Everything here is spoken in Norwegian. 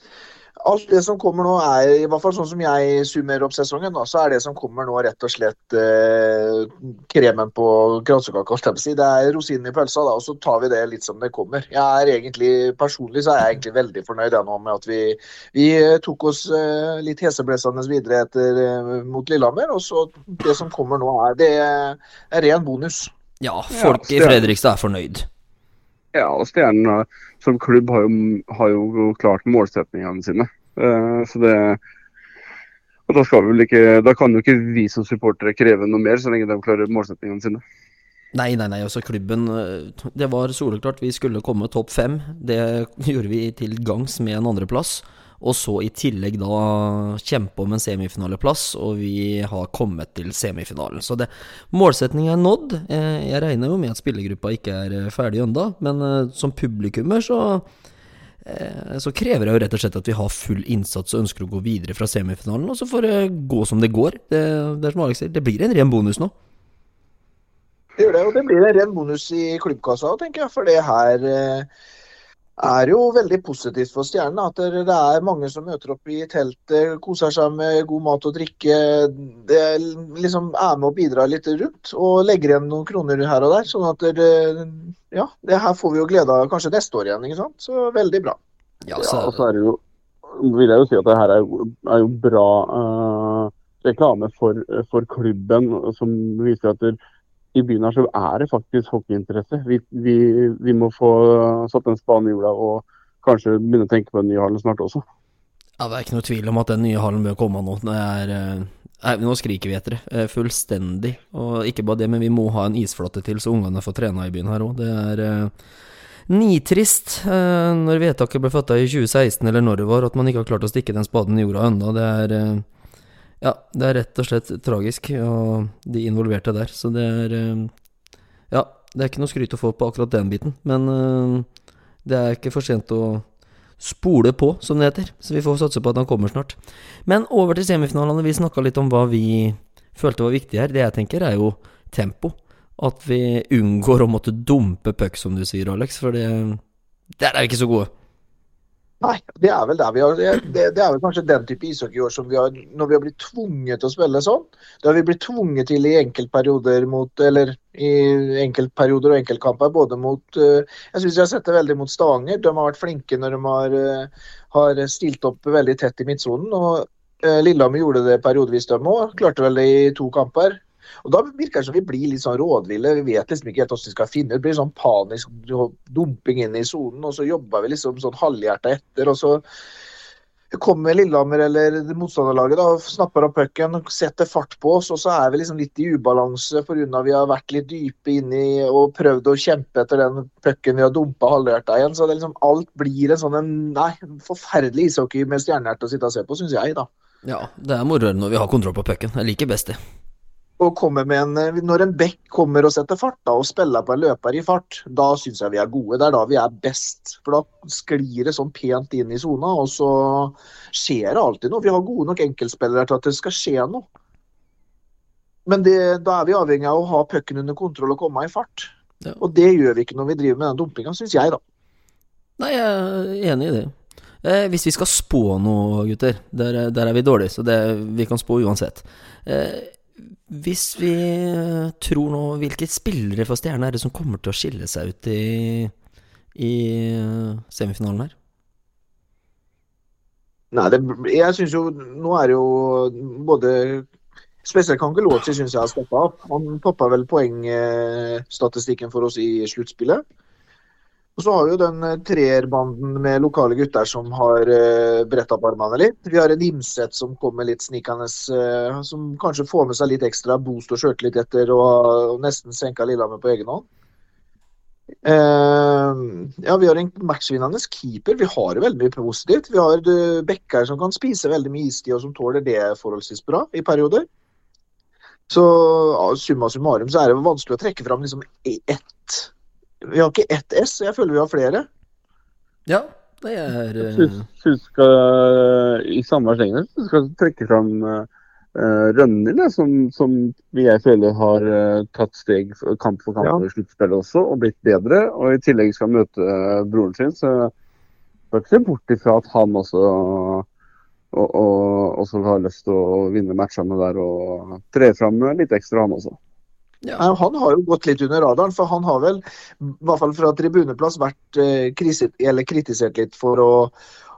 alt det som kommer nå er, i hvert fall sånn som jeg summerer opp sesongen, da, så er det som kommer nå rett og slett eh, kremen på kransekaka. Det er rosinen i pølsa, da, og så tar vi det litt som det kommer. Jeg er egentlig, Personlig så er jeg egentlig veldig fornøyd nå med at vi, vi tok oss eh, litt heseblesende videre etter, eh, mot Lillehammer. Og så det som kommer nå, er, det er ren bonus. Ja, folk ja, i Fredrikstad er fornøyd. Ja, og Stjernen som klubb har jo, har jo klart målsetningene sine. Uh, så det og da, ikke, da kan jo ikke vi som supportere kreve noe mer, så lenge de klarer målsetningene sine. Nei, nei, nei. altså klubben eh, Det var soleklart vi skulle komme topp fem. Det gjorde vi til gangs med en andreplass. Og så i tillegg da kjempe om en semifinaleplass, og vi har kommet til semifinalen. Så det, målsetningen er nådd. Eh, jeg regner jo med at spillergruppa ikke er eh, ferdig ennå, men eh, som publikummer så så krever det jo rett og slett at vi har full innsats og ønsker å gå videre fra semifinalen. Og så får det gå som det går. Det, det er sier, det blir en ren bonus nå. Det gjør det, og det blir en ren bonus i klubbkassa òg, tenker jeg. For det her er jo veldig positivt for Stjernen. At det er mange som møter opp i teltet, koser seg med god mat og drikke. Det liksom er med å bidra litt rundt og legger igjen noen kroner her og der. Sånn at det, ja, det her får vi jo glede av kanskje neste år igjen. ikke sant? Så veldig bra. Ja, Ja, og så er det jo vil jeg jo si at det her er jo, er jo bra uh, reklame for, for klubben, som viser at det, i byen her så er det faktisk hockeyinteresse. Vi, vi, vi må få satt en spade i jorda og kanskje begynne å tenke på den nye hallen snart også. ja, det er ikke noe tvil om at den nye hallen bør komme nå. Det er, eh, nå skriker vi etter det, eh, fullstendig. Og ikke bare det, men vi må ha en isflåte til, så ungene får trena i byen her òg. Det er eh, nitrist når vedtaket ble fatta i 2016, eller når det var, at man ikke har klart å stikke den spaden i jorda ennå. Det er Ja, det er rett og slett tragisk, og de involverte der. Så det er eh, Ja, det er ikke noe skryt å få på akkurat den biten, men eh, det er ikke for sent å spole på, som det heter. Så vi får satse på at han kommer snart. Men over til semifinalene. Vi snakka litt om hva vi følte var viktig her. Det jeg tenker, er jo tempo. At vi unngår å måtte dumpe puck, som du sier, Alex. For det Der er vi ikke så gode. Nei, det er vel der vi har Det, det er vel kanskje den type ishockey som vi har Når vi har blitt tvunget til å spille sånn. Det har vi blitt tvunget til i enkeltperioder mot Eller i enkeltperioder og enkeltkamper, både mot eh, Jeg syns jeg har sett det veldig mot Stavanger. De har vært flinke når de har, eh, har stilt opp veldig tett i midtsonen. Og eh, Lillehammer gjorde det periodevis, de òg. Klarte vel det i to kamper. Og Da virker det som vi blir litt sånn rådville. Vi vet liksom ikke helt hvordan vi skal finne ut. Det blir sånn panisk dumping inn i sonen, og så jobber vi liksom sånn halvhjerta etter. og så kommer Lillehammer eller motstanderlaget da, og snapper opp pucken, setter fart på oss, og så er vi liksom litt i ubalanse pga. vi har vært litt dype inni og prøvd å kjempe etter den pucken vi har dumpa halvhjerta igjen. Så det liksom, alt blir en sånn en, nei, forferdelig ishockey med stjernehjerte å sitte og se på, syns jeg, da. Ja, det er moroere når vi har kontroll på pucken. Jeg liker best det. Og kommer med en, Når en bekk kommer og setter fart da, og spiller på en løper i fart, da syns jeg vi er gode. Det er da vi er best. For da sklir det sånn pent inn i sona, og så skjer det alltid noe. Vi har gode nok enkeltspillere til at det skal skje noe. Men det, da er vi avhengig av å ha pucken under kontroll og komme i fart. Ja. Og det gjør vi ikke når vi driver med den dumpinga, syns jeg, da. Nei, jeg er enig i det. Eh, hvis vi skal spå noe, gutter, der, der er vi dårlige, så det, vi kan spå uansett. Eh, hvis vi eh, tror nå Hvilke spillere for Stjerne er det som kommer til å skille seg ut i, i eh, semifinalen her? Nei, det, jeg syns jo Nå er det jo både Spesielt Kangelotsi syns jeg har stoppa opp. Han toppa vel poengstatistikken for oss i sluttspillet. Og så har vi jo den eh, treerbanden med lokale gutter som har uh, bretta opp armene litt. Vi har en Imset som kommer litt snikende, eh, som kanskje får med seg litt ekstra boost og sjøltillit etter å nesten senka Lillehammer på egen hånd. Uh, ja, vi har en matchvinnende keeper. Vi har jo veldig mye positivt. Vi har uh, Bekkar som kan spise veldig mye istid, og som tåler det forholdsvis bra i perioder. Så summa summarum så er det vanskelig å trekke fram liksom ett Vi har ikke ett S, jeg føler vi har flere. Ja, det er Jeg eh, syns, skal, I samme slengen skal trekke fram uh, Rønhild, jeg, som, som jeg føler har uh, tatt steg kamp for kamp Ja. i sluttspillet også, og blitt bedre. Og i tillegg skal møte uh, broren sin, så skal ikke se bort ifra at han også og, og, også har lyst til å vinne matchene der og tre fram litt ekstra, han også. Ja. Han har jo gått litt under radaren, for han har vel, i hvert fall fra tribuneplass, vært eh, kriset, eller kritisert litt for å